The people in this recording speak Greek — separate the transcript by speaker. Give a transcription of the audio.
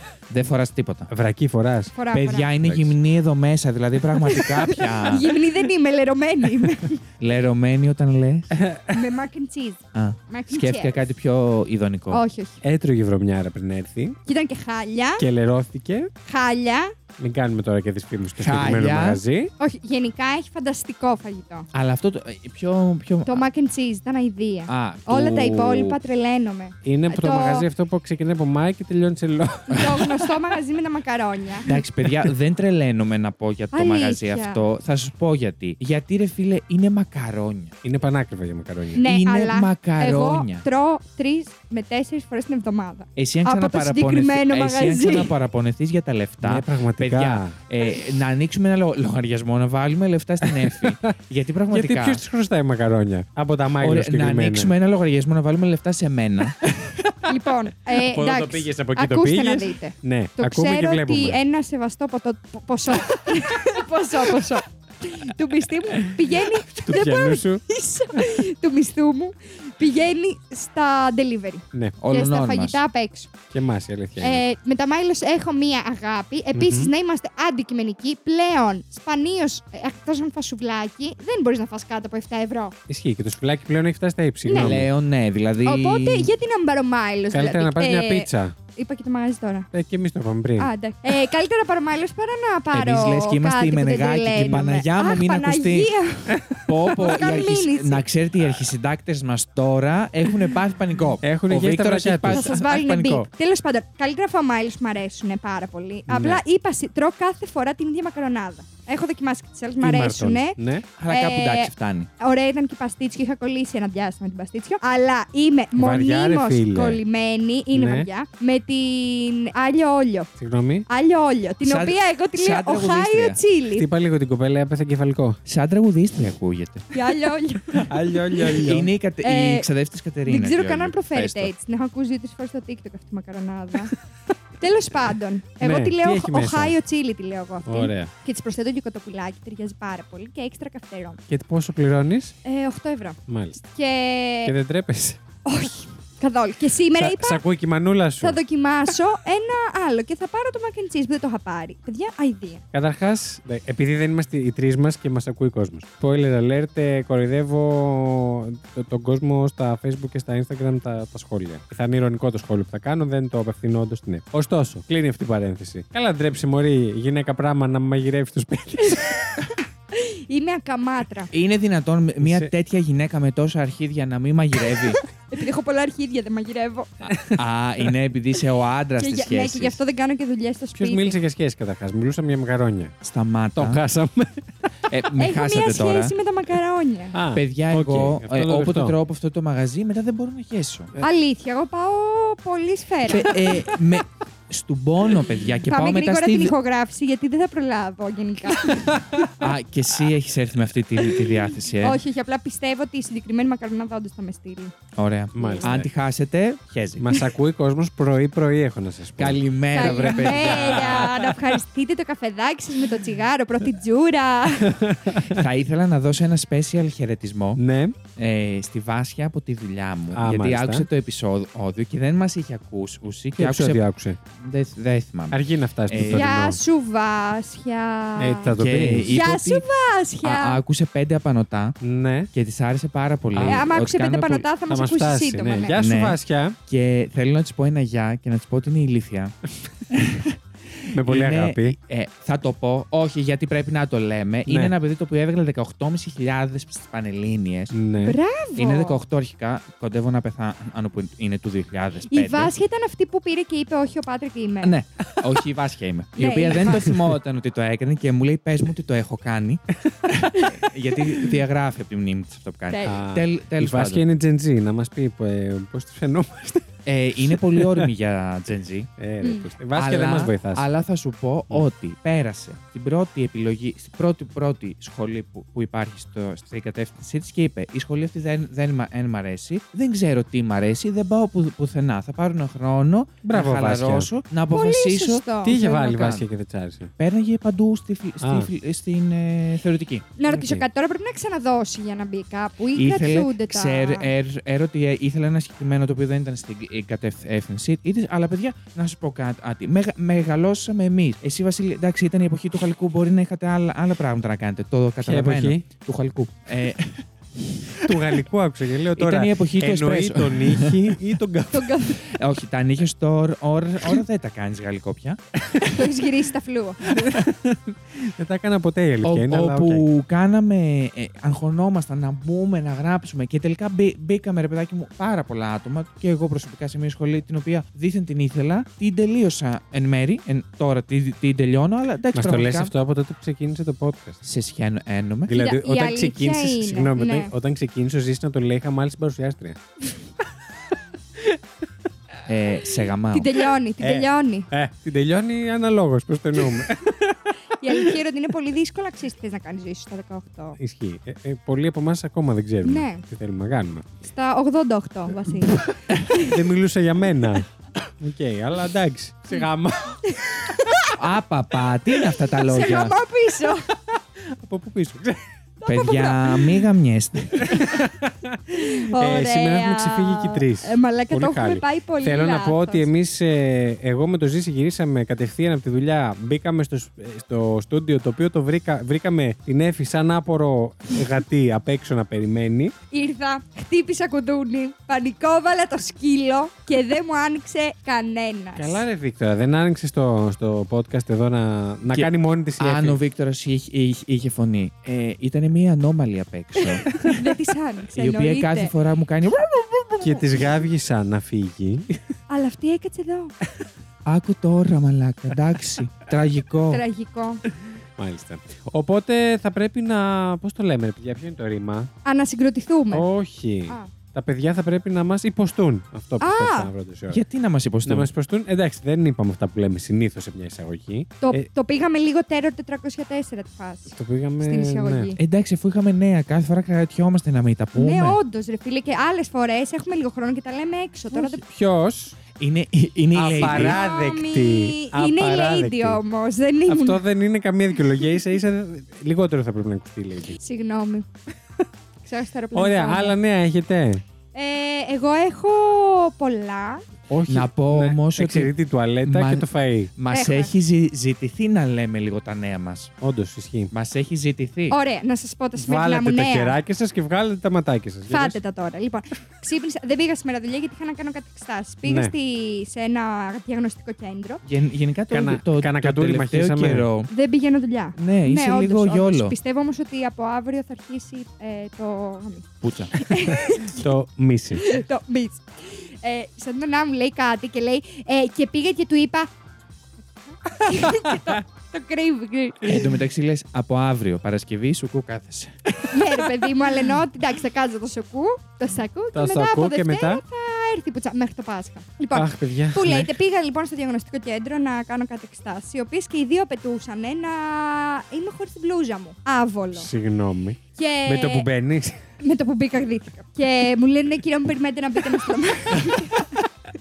Speaker 1: Δεν φορά τίποτα.
Speaker 2: Βρακή φορά.
Speaker 3: Φοράω,
Speaker 1: Παιδιά,
Speaker 3: φοράω.
Speaker 1: είναι
Speaker 2: Εντάξει.
Speaker 1: γυμνή εδώ μέσα. Δηλαδή, πραγματικά πια.
Speaker 3: Γυμνή δεν είμαι, λερωμένη είμαι.
Speaker 1: Λερωμένη όταν λε.
Speaker 3: Με mac and cheese. Mac and
Speaker 1: Σκέφτηκα
Speaker 3: cheese.
Speaker 1: κάτι πιο ειδονικό.
Speaker 3: Όχι, όχι.
Speaker 2: Έτρωγε βρωμιάρα πριν έρθει
Speaker 3: Και ήταν και χάλια.
Speaker 2: και ελερώθηκε.
Speaker 3: Χάλια.
Speaker 2: Μην κάνουμε τώρα και δυσφήμιση στο
Speaker 1: Χάλια.
Speaker 2: συγκεκριμένο μαγαζί.
Speaker 3: Όχι, γενικά έχει φανταστικό φαγητό.
Speaker 1: Αλλά αυτό το. ε, Πιο. πιο...
Speaker 3: Το mac and cheese ήταν αηδία.
Speaker 1: Α,
Speaker 3: Όλα
Speaker 1: του-
Speaker 3: τα υπόλοιπα τρελαίνομαι.
Speaker 2: Είναι από το,
Speaker 3: Ε, Το-
Speaker 2: μαγαζί αυτό που ξεκινάει από Μάη και τελειώνει σε Λό.
Speaker 3: το γνωστό μαγαζί με τα μακαρόνια.
Speaker 1: Εντάξει, παιδιά, δεν τρελαίνομαι να πω για το
Speaker 3: Αλήθεια.
Speaker 1: μαγαζί αυτό. Θα σα πω γιατί. Γιατί, ρε φίλε, είναι μακαρόνια.
Speaker 2: Είναι πανάκριβα για μακαρόνια.
Speaker 3: ναι,
Speaker 1: είναι
Speaker 3: αλλά
Speaker 1: μακαρόνια.
Speaker 3: εγώ τρώω τρει με τέσσερι φορέ την εβδομάδα.
Speaker 1: Εσύ αν
Speaker 3: Από το συγκεκριμένο μαγαζί.
Speaker 1: ξαναπαραπονεθεί για τα λεφτά.
Speaker 2: Ναι, πραγματικά.
Speaker 1: Παιδιά, ε, να ανοίξουμε ένα λο- λογαριασμό, να βάλουμε λεφτά στην έφη. γιατί
Speaker 2: Γιατί
Speaker 1: πραγματικά.
Speaker 2: ποιο τη χρωστάει μακαρόνια από τα
Speaker 1: Ωραία,
Speaker 2: μάγια
Speaker 1: να ανοίξουμε ένα λογαριασμό, να βάλουμε λεφτά σε μένα.
Speaker 3: λοιπόν, ε,
Speaker 2: Από εδώ
Speaker 3: εντάξει,
Speaker 2: το πήγες, από εκεί το
Speaker 3: ακούστε
Speaker 2: πήγες.
Speaker 3: να δείτε.
Speaker 2: Ναι,
Speaker 3: Το
Speaker 2: ακούμε και
Speaker 3: ξέρω
Speaker 2: βλέπουμε.
Speaker 3: ότι ένα σεβαστό ποτό, πο- ποσό. ποσό, ποσό. του πιστή μου πηγαίνει.
Speaker 2: Του
Speaker 3: δεν μπορώ
Speaker 2: πιανού
Speaker 3: να
Speaker 2: σου.
Speaker 3: μιλήσω. του μισθού μου πηγαίνει στα delivery.
Speaker 2: Ναι,
Speaker 3: και
Speaker 1: Όλων
Speaker 3: στα
Speaker 1: μας.
Speaker 3: φαγητά απ' έξω.
Speaker 2: και εμά η αλήθεια. είναι.
Speaker 3: Ε, με τα Μάιλο έχω μία αγάπη. Επίσης,
Speaker 2: Μμμ.
Speaker 3: να είμαστε αντικειμενικοί. Πλέον, σπανίω, εκτό αν φασουβλάκι, δεν μπορεί να φας κάτω από 7 ευρώ.
Speaker 2: Ισχύει και το σουβλάκι πλέον έχει φτάσει στα ύψη. συγγνώμη.
Speaker 1: Λέω ναι, δηλαδή.
Speaker 3: Οπότε, γιατί να μην πάρω Μάιλο,
Speaker 2: Καλύτερα να πάρει
Speaker 3: πάρει
Speaker 2: μια πίτσα.
Speaker 3: δηλαδή, ε, Είπα και το μαγαζί τώρα.
Speaker 2: Ε, και εμεί το είπαμε πριν.
Speaker 3: Α, εντάξει. ε, καλύτερα να πάρω Μάιλο παρά να πάρω.
Speaker 1: Ε, Εμείς λες και είμαστε
Speaker 3: κάτι
Speaker 1: οι
Speaker 3: που δεν
Speaker 1: Μενεγάκη και η
Speaker 3: τρελαίνομαι.
Speaker 1: Παναγιά μου,
Speaker 3: Αχ,
Speaker 1: μην ακουστεί.
Speaker 3: Παναγία.
Speaker 1: Πω, πω,
Speaker 3: Μας
Speaker 1: οι
Speaker 3: κάνουν
Speaker 1: αρχισ-
Speaker 3: μήνυση.
Speaker 1: Να ξέρετε, οι αρχισυντάκτε μα τώρα έχουν πάθει πανικό.
Speaker 2: Έχουν
Speaker 1: Ο
Speaker 2: γεύσει τα
Speaker 1: Βίκτορας
Speaker 2: βρακιά
Speaker 1: έχει
Speaker 2: τους.
Speaker 1: πάθει-
Speaker 3: Θα σα
Speaker 1: πάθει
Speaker 3: βάλουν
Speaker 1: πανικό.
Speaker 3: μπιπ. Τέλο πάντων, καλύτερα φάω Μάιλο που μου αρέσουν πάρα πολύ.
Speaker 2: Ναι.
Speaker 3: Απλά είπα, συ- τρώω κάθε φορά την ίδια μακαρονάδα. Έχω δοκιμάσει και τι άλλε,
Speaker 2: Τι
Speaker 3: μου αρέσουν.
Speaker 2: Μάρτον. Ναι.
Speaker 1: Αλλά κάπου
Speaker 3: Ε,
Speaker 1: εντάξει, φτάνει.
Speaker 3: Ωραία ήταν και η παστίτσιο, είχα κολλήσει ένα διάστημα την παστίτσιο. Αλλά είμαι
Speaker 2: Βαριά, ρε
Speaker 3: μονίμω
Speaker 2: φίλε.
Speaker 3: κολλημένη, είναι
Speaker 2: Ναι.
Speaker 3: βαριά, με την άλλο όλιο.
Speaker 2: Συγγνώμη.
Speaker 3: Άλλο όλιο, την
Speaker 1: Σαν-
Speaker 3: οποία εγώ τη λέω
Speaker 1: σαν τραγουδίστρια.
Speaker 3: Οχάιο Τσίλι.
Speaker 2: Χτύπα λίγο την κοπέλα, έπαθε κεφαλικό.
Speaker 1: Σαν τραγουδίστρια ακούγεται.
Speaker 3: Η άλλο όλιο.
Speaker 2: Αλλιώ,
Speaker 1: Είναι η, κατε...
Speaker 3: Ε,
Speaker 1: η ξαδέρφη τη Κατερίνα.
Speaker 3: Δεν ξέρω
Speaker 1: Γιώργη.
Speaker 3: καν αν
Speaker 1: Πες το.
Speaker 3: προφέρεται έτσι. Την έχω ακούσει δύο-τρει φορέ στο TikTok αυτή η μακαρονάδα. Τέλο πάντων, εγώ
Speaker 2: Ναι,
Speaker 3: τη
Speaker 2: τι
Speaker 3: λέω
Speaker 2: έχει μέσα?
Speaker 3: Οχάιο Τσίλι, τη λέω εγώ αυτή.
Speaker 2: Ωραία.
Speaker 3: Και τη προσθέτω και κοτοπουλάκι, ταιριάζει πάρα πολύ και έξτρα καυτερό.
Speaker 2: Και πόσο πληρώνει.
Speaker 3: Ε, 8 ευρώ.
Speaker 2: Μάλιστα.
Speaker 3: Και.
Speaker 2: Και δεν τρέπεσαι.
Speaker 3: Όχι, καθόλου. Και σήμερα
Speaker 2: Σα-
Speaker 3: είπα.
Speaker 2: Σ' ακούει και η μανούλα σου.
Speaker 3: Θα δοκιμάσω ένα άλλο και θα πάρω το mac and cheese που δεν το είχα πάρει. Παιδιά, αηδία.
Speaker 2: Καταρχά, επειδή δεν είμαστε οι τρει μα και μα ακούει ο κόσμο. Spoiler alert, ε, κοροϊδεύω το- τον κόσμο στα Facebook και στα Instagram τα, τα σχόλια. Θα είναι ηρωνικό το σχόλιο που θα κάνω, δεν το απευθύνω όντω στην ΕΠ. Ωστόσο, κλείνει αυτή η παρένθεση. Καλά, ντρέψει μωρή γυναίκα πράγμα να μαγειρεύει στο σπίτι.
Speaker 3: Είμαι ακαμάτρα.
Speaker 1: Είναι δυνατόν μια
Speaker 2: Είσαι-
Speaker 1: τέτοια γυναίκα με τόσα αρχίδια να μην μαγειρεύει.
Speaker 3: Επειδή έχω πολλά αρχίδια, δεν μαγειρεύω.
Speaker 1: Α, είναι επειδή είσαι ο άντρα
Speaker 3: και,
Speaker 1: τη
Speaker 3: για- ναι,
Speaker 1: σχέση.
Speaker 3: και γι' αυτό δεν κάνω και δουλειέ στο
Speaker 2: Ποιο
Speaker 3: σπίτι.
Speaker 2: μίλησε για σχέση καταρχά, μιλούσαμε για μακαρόνια.
Speaker 1: Σταμάτα.
Speaker 2: Το χάσαμε.
Speaker 1: Ε, με
Speaker 3: Έχω μία
Speaker 1: χάσατε
Speaker 3: σχέση
Speaker 1: τώρα.
Speaker 3: με τα μακαρόνια.
Speaker 2: Α,
Speaker 1: Παιδιά,
Speaker 2: οκ,
Speaker 1: εγώ
Speaker 2: αυτό
Speaker 1: ε,
Speaker 2: το
Speaker 1: όποτε
Speaker 2: δεχτώ.
Speaker 1: τρώω από ε. αυτό το μαγαζί, μετά δεν μπορώ να χέσω.
Speaker 3: Αλήθεια, εγώ πάω πολύ σφαίρα.
Speaker 1: Ε, ε, με, στον πόνο, παιδιά. Και
Speaker 3: θα
Speaker 1: πάω
Speaker 3: με
Speaker 1: μετά
Speaker 3: γρήγορα την
Speaker 1: στη.
Speaker 3: ηχογράφηση, γιατί δεν θα προλάβω γενικά.
Speaker 1: Α, και εσύ έχει έρθει με αυτή τη, τη διάθεση, ε.
Speaker 3: όχι, όχι, απλά πιστεύω ότι η συγκεκριμένη μακαρονάδα όντω θα με στείλει.
Speaker 1: Ωραία.
Speaker 2: Μάλιστα.
Speaker 1: Αν τη χάσετε, χέζει.
Speaker 2: Μα ακούει κόσμο πρωί-πρωί, έχω να σα πω.
Speaker 1: Καλημέρα, Ε, βρε παιδιά.
Speaker 3: Καλημέρα, Ναι, να ευχαριστείτε το καφεδάκι σας με το τσιγάρο, πρώτη τζούρα.
Speaker 1: Θα ήθελα να δώσω ένα special χαιρετισμό
Speaker 2: Ναι,
Speaker 1: ε, στη Βάσια από τη δουλειά μου.
Speaker 2: Α,
Speaker 1: γιατί
Speaker 2: μάλιστα.
Speaker 1: άκουσε το επεισόδιο και δεν μα είχε ακούσει.
Speaker 2: και
Speaker 1: Και άκουσε.
Speaker 2: άκουσε.
Speaker 1: Δεν δεν θυμάμαι.
Speaker 2: Αργεί να φτάσει
Speaker 1: Ε,
Speaker 2: στο
Speaker 1: Γεια
Speaker 3: Γεια
Speaker 2: θερινό.
Speaker 3: σου, Βάσια.
Speaker 2: Έτσι θα το
Speaker 1: Και
Speaker 2: πει.
Speaker 1: είπε
Speaker 3: Γεια
Speaker 1: ότι-
Speaker 3: σου,
Speaker 1: Α,
Speaker 3: Βάσια.
Speaker 1: άκουσε πέντε απανοτά
Speaker 2: Ναι.
Speaker 1: και τη άρεσε πάρα πολύ.
Speaker 3: Ε, Άμα
Speaker 1: Ότι
Speaker 3: άκουσε πέντε
Speaker 1: κάνουμε πολύ-
Speaker 3: πανωτά, θα μα
Speaker 2: μας
Speaker 3: ακούσει σύντομα.
Speaker 2: ναι.
Speaker 3: ναι.
Speaker 2: Γεια σου,
Speaker 1: Ναι.
Speaker 2: Βάσια.
Speaker 1: Και θέλω να τη πω ένα γεια και να τη πω ότι είναι ηλίθια.
Speaker 2: Με Ε, πολύ
Speaker 1: Είναι-
Speaker 2: αγάπη. Ναι.
Speaker 1: Ε, θα το πω, όχι γιατί πρέπει να το λέμε. Είναι ένα παιδί το οποίο έβγαλε 18.500 στι Πανελλήνιες.
Speaker 2: Ναι.
Speaker 3: Μπράβο.
Speaker 1: Είναι 18 αρχικά, κοντεύω να πεθάνω που είναι του 2005.
Speaker 3: Η Βάσια ήταν αυτή που πήρε και είπε: Όχι, ο Πάτρικ είμαι.
Speaker 1: Ναι, όχι η Βάσια είμαι. η
Speaker 3: Ε, Ναι,
Speaker 1: οποία
Speaker 3: η
Speaker 1: δεν το
Speaker 3: Βάσια.
Speaker 1: θυμόταν ότι το έκανε και μου λέει: Πε μου ότι το έχω κάνει. γιατί διαγράφει από τη μνήμη τη αυτό που κάνει.
Speaker 3: Τέλεια.
Speaker 2: Α,
Speaker 1: Τέλ-
Speaker 2: Η
Speaker 1: τέλος
Speaker 2: Βάσια
Speaker 1: πάντων.
Speaker 2: είναι Gen Z, να μα πει πώ τη φαινόμαστε.
Speaker 1: Ε, είναι πολύ όρημη για Gen Z.
Speaker 2: Ε, ρε,
Speaker 3: Μμ.
Speaker 2: πώς- Βάσια δεν Ναι.
Speaker 1: Αλλά-
Speaker 2: μα βοηθά.
Speaker 1: Αλλά θα σου πω ότι πέρασε την πρώτη επιλογή, στην πρώτη πρώτη σχολή που, που υπάρχει στο, στην κατεύθυνσή τη και είπε: Η σχολή αυτή δεν, δεν, μα- δεν μ' αρέσει, δεν ξέρω τι μ' αρέσει, δεν πάω που, πουθενά. Θα πάρω ένα χρόνο
Speaker 2: Μπράβο,
Speaker 1: να
Speaker 2: Βάσια.
Speaker 1: χαλαρώσω, να
Speaker 3: Πολύ
Speaker 1: αποφασίσω.
Speaker 3: σωστό.
Speaker 2: Τι είχε
Speaker 1: θέλω να
Speaker 2: βάλει η
Speaker 1: κάνω.
Speaker 2: Βάσια και δεν τσ' άρεσε.
Speaker 1: Πέρναγε παντού στη, φι-
Speaker 2: Α.
Speaker 1: στη, φι- στην ε, θεωρητική.
Speaker 3: Να ρωτήσω
Speaker 2: Οκ.
Speaker 3: κάτι τώρα, πρέπει να ξαναδώσει για να μπει κάπου ή κρατούνται τα.
Speaker 1: ξέρ, ερ, ερ, ότι ε, ήθελε ένα συγκεκριμένο το οποίο δεν ήταν στην ε, κατεύθυνση της, αλλά παιδιά, να σα πω κάτι. Μεγα, μεγαλώσαμε εμεί. Εσύ, Βασίλη, εντάξει, ήταν η εποχή του χαλκού. Μπορεί να είχατε άλλα, άλλα πράγματα να κάνετε. Το καταλαβαίνω.
Speaker 2: εποχή?
Speaker 1: Του χαλκού. Ε,
Speaker 2: Του γαλλικού άκουσα και λέω τώρα.
Speaker 1: ήταν η εποχή του
Speaker 2: Εννοεί
Speaker 1: εσπρέσο.
Speaker 2: τον ήχη ή τον καφέ.
Speaker 3: Τον καφέ
Speaker 1: Ε, όχι, τα ανοίγε στο όρ, όρ- όρο δεν τα κάνει γαλλικό πια.
Speaker 3: το έχει γυρίσει τα φλούα.
Speaker 2: Δεν τα έκανα ποτέ η αλήθεια. είναι,
Speaker 1: Ο-
Speaker 2: αλλά οκ.
Speaker 1: όπου κάναμε, ε, αγχωνόμασταν να μπούμε, να γράψουμε και τελικά μπή- μπήκαμε, ρε παιδάκι μου, πάρα πολλά άτομα και εγώ προσωπικά σε μια σχολή την οποία δήθεν την ήθελα, την τελείωσα εν μέρη, εν, τώρα την, την τελειώνω, αλλά εντάξει,
Speaker 2: Μα το λε
Speaker 1: πραγματικά
Speaker 2: αυτό από τότε που ξεκίνησε το podcast.
Speaker 1: σε σχένομαι.
Speaker 2: Δηλαδή,
Speaker 3: η
Speaker 2: όταν
Speaker 3: αλήθεια
Speaker 2: ξεκίνησε.
Speaker 3: είναι,
Speaker 2: Συγγνώμη,
Speaker 3: ναι.
Speaker 2: όταν- όταν ξεκίνησε, ζήσει να το λέει, είχα μάλιστα παρουσιάστρια.
Speaker 1: Ε, σε γαμάω.
Speaker 3: την τελειώνει, την
Speaker 2: Ε.
Speaker 3: τελειώνει.
Speaker 2: Ε, την τελειώνει αναλόγω, πώ το εννοούμε.
Speaker 3: Η αλήθεια είναι ότι είναι πολύ δύσκολο αξίζει τι θες να κάνει ζωή σου στα 18.
Speaker 2: Ισχύει. Ε, ε, πολλοί από εμά ακόμα δεν ξέρουμε
Speaker 3: Ναι.
Speaker 2: τι θέλουμε να κάνουμε.
Speaker 3: Στα 88, Βασίλη.
Speaker 2: δεν μιλούσα για μένα. Οκ, αλλά εντάξει. Σε
Speaker 3: Ναι.
Speaker 2: γάμα.
Speaker 1: Άπαπα, τι είναι αυτά τα
Speaker 3: Σε
Speaker 1: λόγια.
Speaker 3: γαμάω πίσω.
Speaker 2: από πού πίσω.
Speaker 1: Παιδιά, μη γαμιέστε.
Speaker 3: Ωραία.
Speaker 2: Ε, σήμερα έχουμε ξεφύγει και οι τρεις.
Speaker 3: Ε, μαλάκα,
Speaker 2: Πολύ
Speaker 3: το έχουμε
Speaker 2: χάλι.
Speaker 3: πάει πολύ.
Speaker 2: Θέλω να πω
Speaker 3: λάθος.
Speaker 2: ότι εμεί, εγώ με το Ζήση, γυρίσαμε κατευθείαν από τη δουλειά. Μπήκαμε στο, σ- ε, στο στούντιο το οποίο το βρήκα, βρήκαμε την Εφη σαν άπορο γατί απ' έξω να περιμένει.
Speaker 3: Ήρθα, χτύπησα κουδούνι, πανικόβαλα το σκύλο και δεν μου άνοιξε κανένα.
Speaker 2: Καλά, ρε Βίκτορα, δεν άνοιξε στο, στο podcast εδώ να, να
Speaker 1: Και
Speaker 2: κάνει μόνη τη η
Speaker 1: Αν ο
Speaker 2: Εφη.
Speaker 1: Βίκτορα είχε φωνή, ε, ήταν μια ανώμαλη απ' έξω.
Speaker 3: Δεν τη άνοιξε.
Speaker 1: η οποία
Speaker 3: εννοείται.
Speaker 1: κάθε φορά μου κάνει.
Speaker 2: Και τη γάβγισα να φύγει.
Speaker 3: Αλλά αυτή έκατσε εδώ.
Speaker 1: Άκου τώρα, μαλάκα. Εντάξει. Τραγικό.
Speaker 3: Τραγικό.
Speaker 2: Μάλιστα. Οπότε θα πρέπει να. Πώ το λέμε, ρε παιδιά, ποιο είναι το ρήμα.
Speaker 3: Ανασυγκροτηθούμε.
Speaker 2: Όχι.
Speaker 3: Ναι. Α.
Speaker 2: Τα παιδιά θα πρέπει να μα υποστούν. Αυτό που
Speaker 3: Α.
Speaker 2: θέλω να βρω τόση ώρα.
Speaker 1: Γιατί να μα
Speaker 2: Να μα
Speaker 1: υποστούν.
Speaker 2: υποστούν. Εντάξει, δεν είπαμε αυτά που λέμε συνήθω σε μια εισαγωγή.
Speaker 3: Το,
Speaker 2: Ε,
Speaker 3: το πήγαμε λίγο Terror 404 τη φάση.
Speaker 2: το πήγαμε.
Speaker 3: Στην
Speaker 2: ναι.
Speaker 3: εισαγωγή.
Speaker 1: Εντάξει, αφού είχαμε νέα, κάθε φορά κρατιόμαστε να μην τα πούμε.
Speaker 3: Ναι, όντω, ρε φίλε, και άλλε φορέ έχουμε λίγο χρόνο και τα λέμε έξω. Τώρα δεν
Speaker 2: Ποιο.
Speaker 1: Είναι, είναι η lady.
Speaker 2: Απαρά- Απαράδεκτη.
Speaker 3: Συγγνώμη, Είναι
Speaker 2: Απαράδεκτη.
Speaker 3: η lady όμω, δεν ήμουν.
Speaker 2: Αυτό δεν είναι καμία δικαιολογία. σα ίσα λιγότερο θα πρέπει να ακουστεί, λέει.
Speaker 3: Συγγνώμη. Ξέρω στο αεροπλάνο.
Speaker 2: Ωραία, άλλα νέα έχετε.
Speaker 3: Ε, εγώ έχω πολλά.
Speaker 2: Όχι.
Speaker 1: Να πω όμως ότι-
Speaker 2: Εξαιρετή τουαλέτα
Speaker 1: Μα-
Speaker 2: και το φαΐ.
Speaker 1: Μα
Speaker 3: Έχουμε.
Speaker 1: έχει ζη- ζητηθεί να λέμε λίγο τα νέα μα.
Speaker 2: Όντω ισχύει.
Speaker 1: Μα έχει ζητηθεί.
Speaker 3: Ωραία, να σα πω τα σημερινά μου
Speaker 2: Ε, Βάλατε τα
Speaker 3: νέα.
Speaker 2: κεράκια σα και βγάλετε τα ματάκια σα.
Speaker 3: Φάτε τα τώρα. Λοιπόν, ξύπνησα. Δεν πήγα σήμερα δουλειά γιατί είχα να κάνω κάτι εξετάσει. Πήγα
Speaker 2: Ναι.
Speaker 3: στη, σε ένα διαγνωστικό κέντρο.
Speaker 1: Γεν- γενικά το,
Speaker 2: Κανα-
Speaker 1: το,
Speaker 2: κανα
Speaker 1: το
Speaker 2: κατούρι
Speaker 1: τελευταίο
Speaker 2: μαχήσαμε.
Speaker 1: καιρό.
Speaker 3: Δεν πηγαίνω δουλειά.
Speaker 1: Ναι, είσαι
Speaker 3: όντως,
Speaker 1: λίγο
Speaker 3: όντως.
Speaker 1: γιόλο.
Speaker 3: Πιστεύω όμω ότι από αύριο θα αρχίσει ε, το.
Speaker 1: Πούτσα.
Speaker 2: Το μίση.
Speaker 3: το μπιτ. Ε, σαν τον να μου λέει κάτι και λέει. Ε, και πήγα και του είπα. Και το, το κρύβει.
Speaker 1: Εν τω μεταξύ λε από αύριο, Παρασκευή, σου κου κάθεσαι.
Speaker 3: ναι, ρε παιδί μου, αλλά εννοώ ότι εντάξει, θα κάτσω το σακού, το σακού και
Speaker 2: Το
Speaker 3: μετά
Speaker 2: σακού
Speaker 3: από
Speaker 2: και μετά.
Speaker 3: Δευτέρα θα έρθει η πουτσα μέχρι το Πάσχα. Λοιπόν,
Speaker 2: Αχ, παιδιά.
Speaker 3: που
Speaker 2: ναι.
Speaker 3: λέτε, πήγα λοιπόν στο διαγνωστικό κέντρο να κάνω κάτι εξετάσεις, οι οποίε και οι δύο απαιτούσαν να είμαι χωρί την πλούζα μου. Άβολο.
Speaker 2: Συγγνώμη.
Speaker 3: Και...
Speaker 2: Με το που μπαίνει.
Speaker 3: Με το που μπήκα, γδύθηκα. και μου λένε, κυρία μου, περιμένετε να μπείτε με στρωμά.